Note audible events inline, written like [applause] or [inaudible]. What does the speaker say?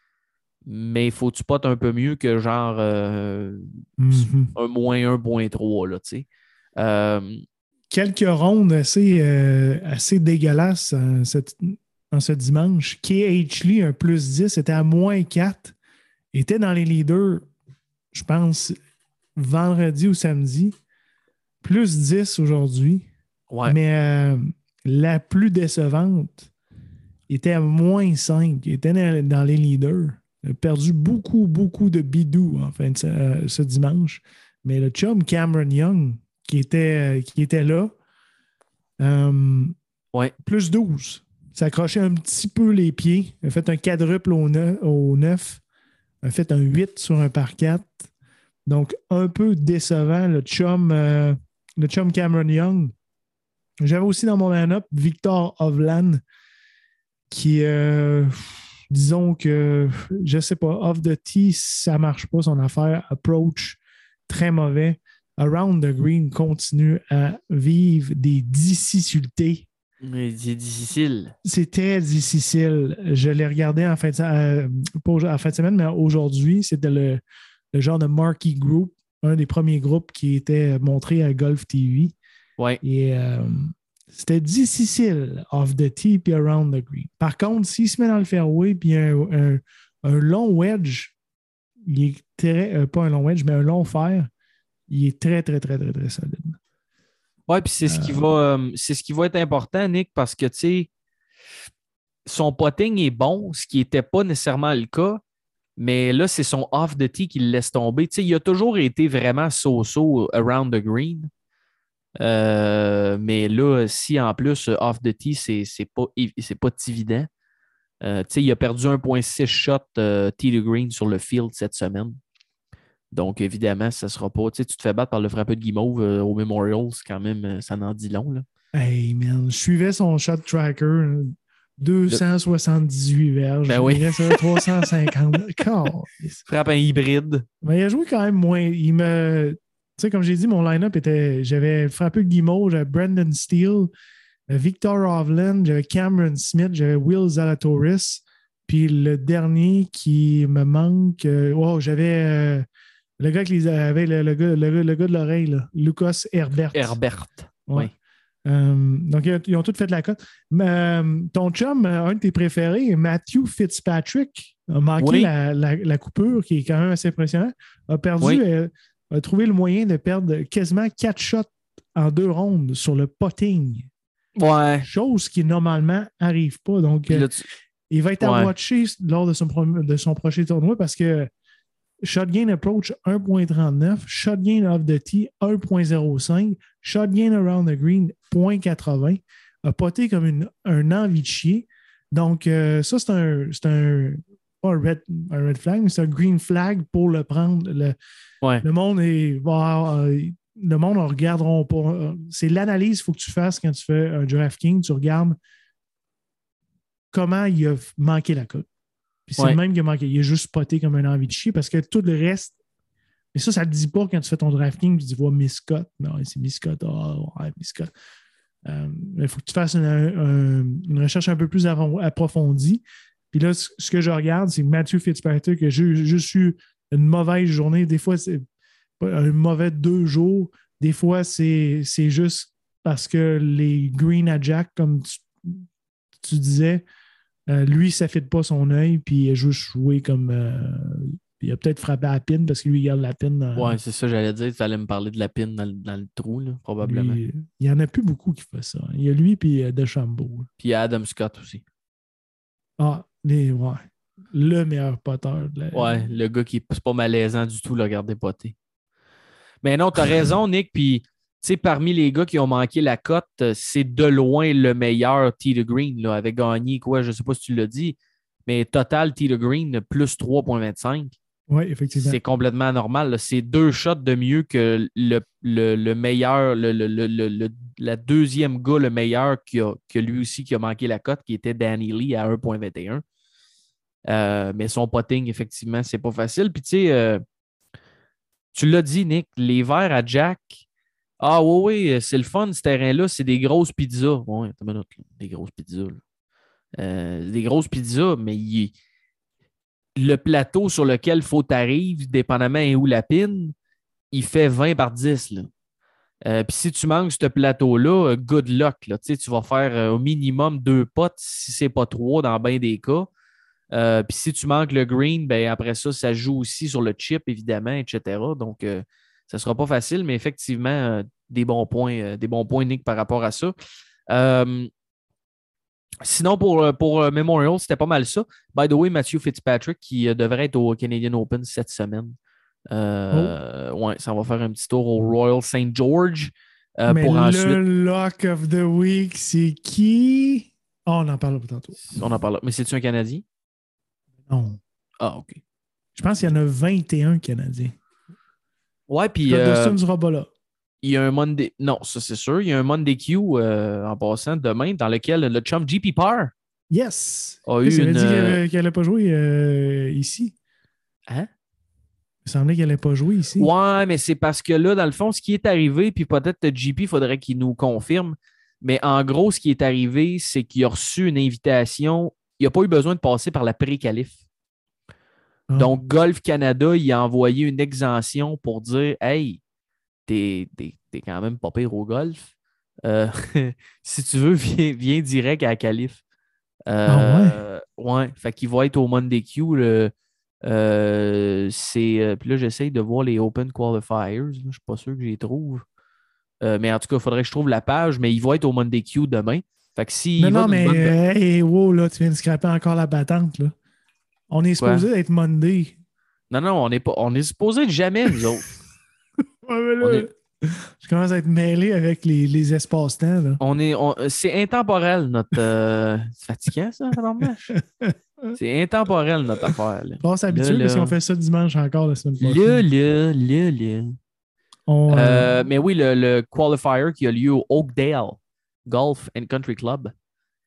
Mais il faut que tu potes un peu mieux que genre euh, Mhm. un moins 1.3, là, tu sais. Euh, Quelques rondes assez, euh, assez dégueulasses en, cette- en ce dimanche. KH Lee, un plus 10, était à moins 4. Était dans les leaders, je pense, vendredi ou samedi. Plus 10 aujourd'hui. ouais. Mais la plus décevante était à moins 5. Il était dans les leaders. Il a perdu beaucoup, beaucoup de bidou en fin de ce, euh, ce dimanche. Mais le chum Cameron Young, qui était, qui était là, euh, Ouais. plus 12. S'accrochait un petit peu les pieds. Il a fait un quadruple au 9. Au 9 a fait un 8 sur un par 4. Donc, un peu décevant, le chum, euh, le chum Cameron Young. J'avais aussi dans mon line-up Victor Hovland, qui, euh, disons que, je sais pas, off the tee, ça marche pas son affaire. Approach, très mauvais. Around the green continue à vivre des difficultés. Mais C'est difficile. C'est très difficile. Je l'ai regardé en fin de, euh, pas en fin de semaine, mais aujourd'hui, c'était le, le genre de marquee group, un des premiers groupes qui était montré à Golf TV. Ouais. Et euh, c'était difficile off the tee puis around the green. Par contre, s'il se met dans le fairway puis un, un- un long wedge, il est très, euh, pas un long wedge, mais un long fer, il est très, très, très, très, très solide. Oui, puis c'est ce qui Euh. va euh, c'est ce qui va être important, Nick, parce que tu sais, son potting est bon, ce qui n'était pas nécessairement le cas, mais là, c'est son off the tee qui le laisse tomber. Tu sais, il a toujours été vraiment so-so around the green. Euh, mais là, si en plus off the tee, c'est c'est pas, c'est pas évident. Euh, il a perdu 1.6 shot euh, tee de green sur le field cette semaine. Donc, évidemment, ça sera pas. Tu te fais battre par le frappeur de Guimauve euh, au Memorial, c'est quand même, euh, ça n'en dit long. Là. Hey man, je suivais son shot tracker. euh, 278 verges. Ben oui. Il reste à 350. Calisse. Frappe un hybride. Mais il a joué quand même moins. Il me. Tu sais, comme j'ai dit, mon line-up était. J'avais frappé Guimau, j'avais Brandon Steele, Victor Hovland, j'avais Cameron Smith, j'avais Will Zalatoris. Puis le dernier qui me manque. euh, wow, j'avais. euh, le gars qui les avait, le, le gars, le, le gars de l'oreille, Lucas Herbert. Herbert. Ouais. Oui. Euh, donc, ils ont, tous fait la cote. Ton chum, un de tes préférés, Matthew Fitzpatrick, a manqué Oui. la, la- la coupure, qui est quand même assez impressionnant. A perdu, Oui. A trouvé le moyen de perdre quasiment quatre shots en deux rondes sur le potting. Ouais. Chose qui normalement n'arrive pas. Donc, euh, tu- il va être à Ouais. watcher lors de son, de son prochain tournoi parce que shot gain approach 1.39, shot gain off the tee 1.05, shot gain around the green 0.80. a poté comme une, un envie de chier. Donc, euh, ça, c'est un, c'est un, pas un red, un red flag, mais c'est un green flag pour le prendre. Le, Ouais. le monde est. va, euh, le monde ne regarderont pas. C'est l'analyse qu'il faut que tu fasses quand tu fais un DraftKings. Tu regardes comment il a manqué la cote. Puis c'est Ouais. le même qui a manqué. Il a juste spoté comme un envie de chier parce que tout le reste. Et ça, ça ne te dit pas quand tu fais ton DraftKings, tu dis vois Miss Scott. Non, c'est Miss Scott. Ah, ouais, Miss Scott. Euh, mais il faut que tu fasses une, un- une recherche un peu plus approfondie. Puis là, ce que je regarde, c'est Matthew Fitzpatrick, que j'ai juste eu une mauvaise journée. Des fois, c'est un mauvais deux jours. Des fois, c'est juste parce que les Green à Jack, comme tu, tu disais, euh, lui, ça ne fit pas son œil, puis il a juste joué comme. euh, il a peut-être frappé à la pin parce que lui, il garde la pin. dans- Ouais, c'est ça, j'allais dire. Tu allais me parler de la pine dans, le- dans le trou, là, probablement. lui, il n'y en a plus beaucoup qui font ça. Il y a lui puis euh, DeChambeau. Puis il y a Adam Scott aussi. Ah, Le meilleur poteur. de la- Ouais, le gars qui c'est pas malaisant du tout, le regarder poter. Mais non, t'as raison, Nick. Puis, parmi les gars qui ont manqué la cote, euh, c'est de loin le meilleur T de Green, là, avec gagné, quoi, je sais pas si tu l'as dit, mais total T de Green, plus 3,25. Oui, effectivement. C'est complètement anormal. là. C'est deux shots de mieux que le, le- le meilleur, le, le- la deuxième gars, le meilleur, qui a, que lui aussi qui a manqué la cote, qui était Danny Lee à 1,21. Euh, mais son potting, effectivement, c'est pas facile. Puis tu sais, euh, tu l'as dit, Nick, les verres à Jack. Ah oui, oui, c'est le fun, ce terrain-là, c'est des grosses pizzas. Oui, minute, là, des grosses pizzas. Euh, des grosses pizzas, mais il- le plateau sur lequel faut t'arrives, dépendamment où la pine, il fait 20 par 10. Là. Euh, Puis si tu manques ce plateau-là, euh, good luck. Là. Tu vas faire euh, au minimum deux potes, si c'est pas trois dans bien des cas. Puis si tu manques le green, ben après ça, ça joue aussi sur le chip, évidemment, etc. Donc, ça ne sera pas facile, mais effectivement, des bons points, des bons points, Nick, par rapport à ça. Sinon, pour, euh, pour euh, Memorial, c'était pas mal ça. By the way, Matthew Fitzpatrick qui euh, devrait être au Canadian Open cette semaine. Euh, Ouais, ça va faire un petit tour au Royal St. George euh, Mais pour le ensuite. lock of the week, c'est qui? Ah, on en parle tantôt. On en parle. Mais c'est-tu un Canadien? Non. Ah, OK. Je pense qu'il y en a 21 Canadiens. Ouais, puis Le euh, Dustin sera pas là. Il y a un Monday. Non, ça c'est sûr. Il y a un Monday Q euh, en passant demain dans lequel le chum JP Parr Yes! a eu une. dit euh, qu'elle n'allait pas jouer euh, ici? Hein? Il semblait qu'elle n'allait pas jouer ici. Ouais, mais c'est parce que là, dans le fond, ce qui est arrivé, puis peut-être que JP, il faudrait qu'il nous confirme. Mais en gros, ce qui est arrivé, c'est qu'il a reçu une invitation. Il n'a pas eu besoin de passer par la pré-qualif. Ah. Donc, Golf Canada, il a envoyé une exemption pour dire Hey, t'es quand même pas pire au golf. Euh, [laughs] si tu veux, [laughs] viens, viens direct à la qualif. Euh, ouais? fait qu'il va être au Monday Q. le- euh, c'est, euh, puis là, j'essaye de voir les Open Qualifiers. Je ne suis pas sûr que j'y trouve. Mais en tout cas, il faudrait que je trouve la page. Mais il va être au Monday Q demain. Fait que s'il non, mais bonne- hey, wow, là, tu viens de scraper encore la battante. Là. On est supposé être Monday. Non, non, on est, pas, on est supposé être jamais, nous autres. Ouais, est- Je commence à être mêlé avec les, les espaces-temps. On est, on- c'est intemporel, notre. euh, [laughs] c'est fatigant, ça? [laughs] C'est intemporel, notre affaire. Là, On s'habitue Là, parce qu'on fait ça dimanche encore la semaine prochaine. On, euh, Euh, mais oui, le, le qualifier qui a lieu au Oakdale Golf and Country Club.